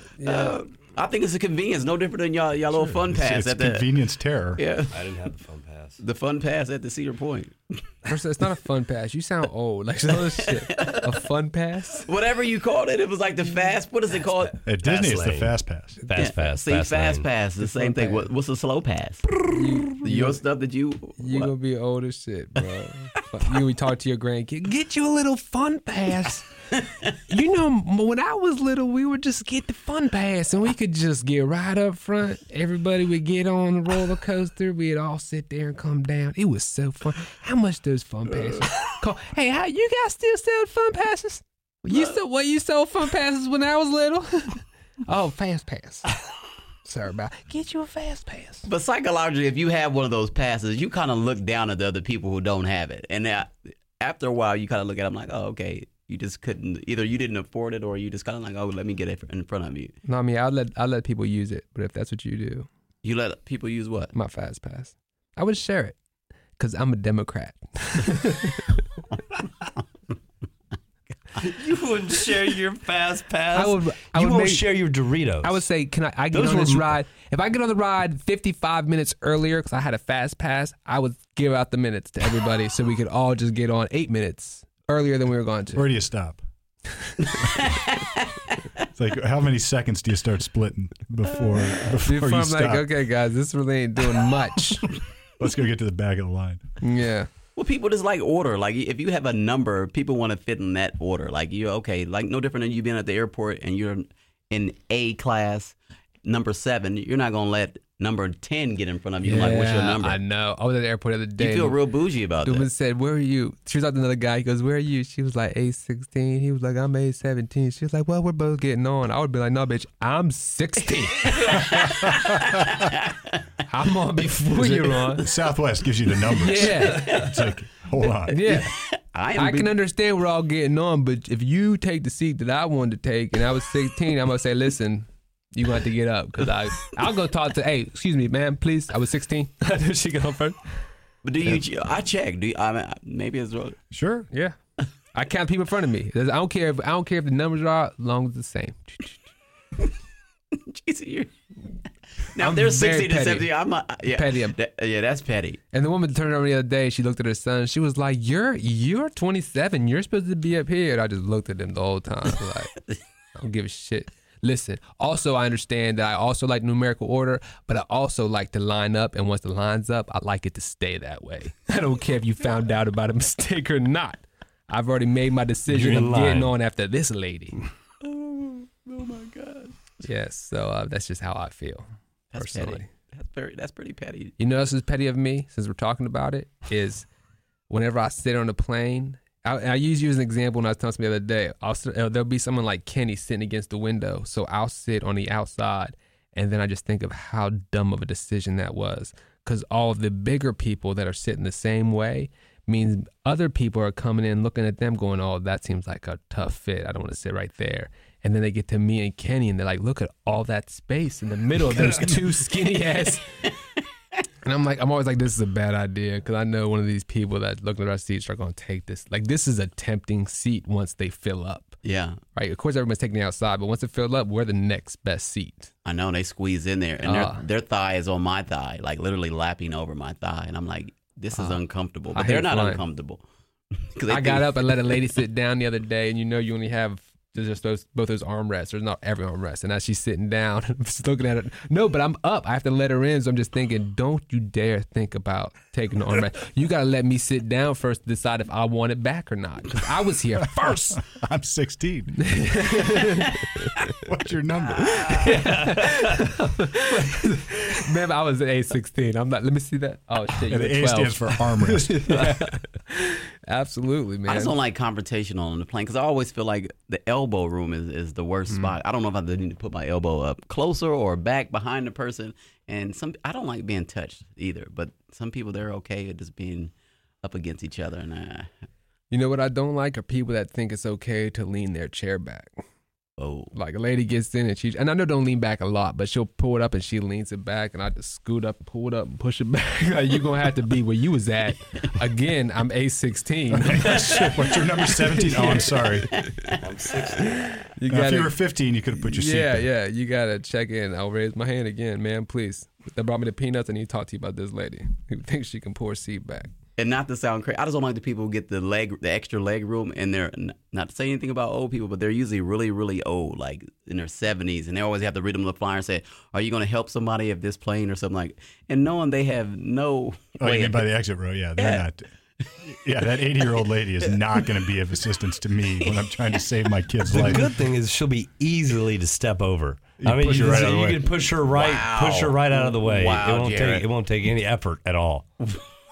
Uh, I think it's a convenience, no different than y'all y'all little fun pass It's, it's at the convenience terror. yeah I didn't have the phone pass. the fun pass at the Cedar Point. First, it's not a fun pass. You sound old. Like, some of this shit. A fun pass? Whatever you called it, it was like the fast. What is it called? At Disney, it's the lane. fast pass. Fast Yeah, pass. See, fast, fast, lane. pass. The same thing. pass. What, what's a slow pass? You, Your stuff that you. you gonna be old as shit, bro. Fuck, you we talk to your grandkid. Get you a little fun pass. you know, m- when I was little, we would just get the fun pass, and we could just get right up front. Everybody would get on the roller coaster. We'd all sit there and come down. It was so fun. How much those fun passes? Call, hey, how you guys still sell fun passes? You still what you sold fun passes when I was little? oh, fast pass. Sorry about. Get you a fast pass. But psychologically, if you have one of those passes, you kind of look down at the other people who don't have it, and that, after a while, you kind of look at them like, oh, okay. You just couldn't either. You didn't afford it, or you just kind of like, oh, let me get it in front of you. No, I mean I let I let people use it, but if that's what you do, You let people use what? my fast pass, I would share it because I'm a Democrat. You wouldn't share your fast pass. I would. I you would won't make, share your Doritos. I would say, can I? I get Those on were this m- ride. If I get on the ride 55 minutes earlier because I had a fast pass, I would give out the minutes to everybody so we could all just get on eight minutes earlier than we were going to. Where do you stop? it's like how many seconds do you start splitting before before, Before you I'm stop? like, okay, guys, this really ain't doing much. Let's go get to the back of the line. yeah. Well, people just like order. Like, if you have a number, people want to fit in that order. Like, you're okay. Like, no different than you being at the airport and you're in A class, number seven. You're not going to let number 10 get in front of you. and Like, what's your Yeah, number? I know. I was at the airport the other day. you feel and- real bougie about The woman that. said, "Where are you?" She was talking to another guy. He goes, "Where are you?" She was like, "A16." He was like, "I'm A17." She was like, "Well, we're both getting on." I would be like, "No, bitch, I'm 16. I'm on before you're on." Southwest gives you the numbers. Yeah, It's like, hold on. yeah. I, am I be- can understand we're all getting on, but if you take the seat that I wanted to take, and I was 16, I'm gonna say, "Listen." You want to get up because I I'll go talk to hey excuse me ma'am please I was 16 she get on first But do you, I check. Do you, I mean, maybe it's wrong. Sure. Yeah. I count people in front of me. I don't care if I don't care if the numbers are as long as it's the same. Jesus, you're. Now, I'm if they're very 60 to petty. 70. I'm a, uh, yeah. Petty, I'm- That- yeah, that's petty. And the woman turned over the other day, she looked at her son, she was like, You're you're twenty seven, you're supposed to be up here. And I just looked at them the whole time. Like, I don't give a shit. Listen, also I understand that I also like numerical order, but I also like to line up and once the line's up, I like it to stay that way. I don't care if you found out about a mistake or not. I've already made my decision You're in of getting on line. after this lady. Oh, my God. Yes, so uh, that's just how I feel. That's personally. petty. That's, very, that's pretty petty. You know, this is petty of me since we're talking about it. Is whenever I sit on a plane, I, I use you as an example when I was telling somebody the other day. I'll, sit- uh, there'll be someone like Kenny sitting against the window, so I'll sit on the outside, and then I just think of how dumb of a decision that was, because all of the bigger people that are sitting the same way means other people are coming in looking at them, going, "Oh, that seems like a tough fit. I don't want to sit right there." And then they get to me and Kenny, and they're like, "Look at all that space in the middle of those two skinny ass." And I'm like, I'm always like, this is a bad idea because I know one of these people that looking at our seats are going to take this. Like, this is a tempting seat once they fill up, Yeah, right? Of course, everyone's taking the outside, but once it fills up, we're the next best seat. I know they squeeze in there, and Ah. their their thigh is on my thigh, like literally lapping over my thigh, and I'm like, this is uncomfortable. Ah. I But they're hate not flying. uncomfortable. 'Cause they I got think- up and let a lady sit down the other day, and you know, you only have there's just those both those armrests. There's not every armrest, and as she's sitting down, I'm just looking at her. No, but I'm up. I have to let her in, so I'm just thinking, don't you dare think about taking the armrest. You got to let me sit down first to decide if I want it back or not because I was here first. I'm 16. What's your number? Man, I was at age 16. I'm not. Let me see that. Oh shit, you And were the A 12. stands for armrest. Absolutely, man. I just don't like confrontational on the plane because I always feel like the elbow room is, is the worst Mm. spot. I don't know if I need to put my elbow up closer or back behind the person. And some I don't like being touched either, but some people they're okay with just being up against each other. And I, you know what I don't like are people that think it's okay to lean their chair back. oh, Like a lady gets in and she and I know don't lean back a lot, but she'll pull it up and she leans it back, and I just scoot up, pull it up, and push it back. like you're gonna have to be where you was at. Again, I'm a 16. What's your number? 17. Oh, I'm sorry. You Now, if you were gotta. 15, you could have put your seat. Yeah, back. yeah, you gotta check in. I'll raise my hand again, man. Please. They brought me the peanuts. I need to talk to you about this lady who thinks she can pull her seat back. and not to sound crazy, I just don't like the people who get the leg, the extra leg room, and they're n- not to say anything about old people, but they're usually really, really old, like in their seventies, and they always have to read them the flyer and say, "Are you going to help somebody if this plane or something like?" And knowing they have no Oh, way you mean of by the exit row? Yeah, they're not. Yeah, that 80 year old lady is not going to be of assistance to me when I'm trying to save my kid's The life. good thing is she'll be easily to step over. You I mean, push you, her right can- out of the you way. can push her right, push her right out of the way. Wow, it won't Jared. take it won't take any effort at all.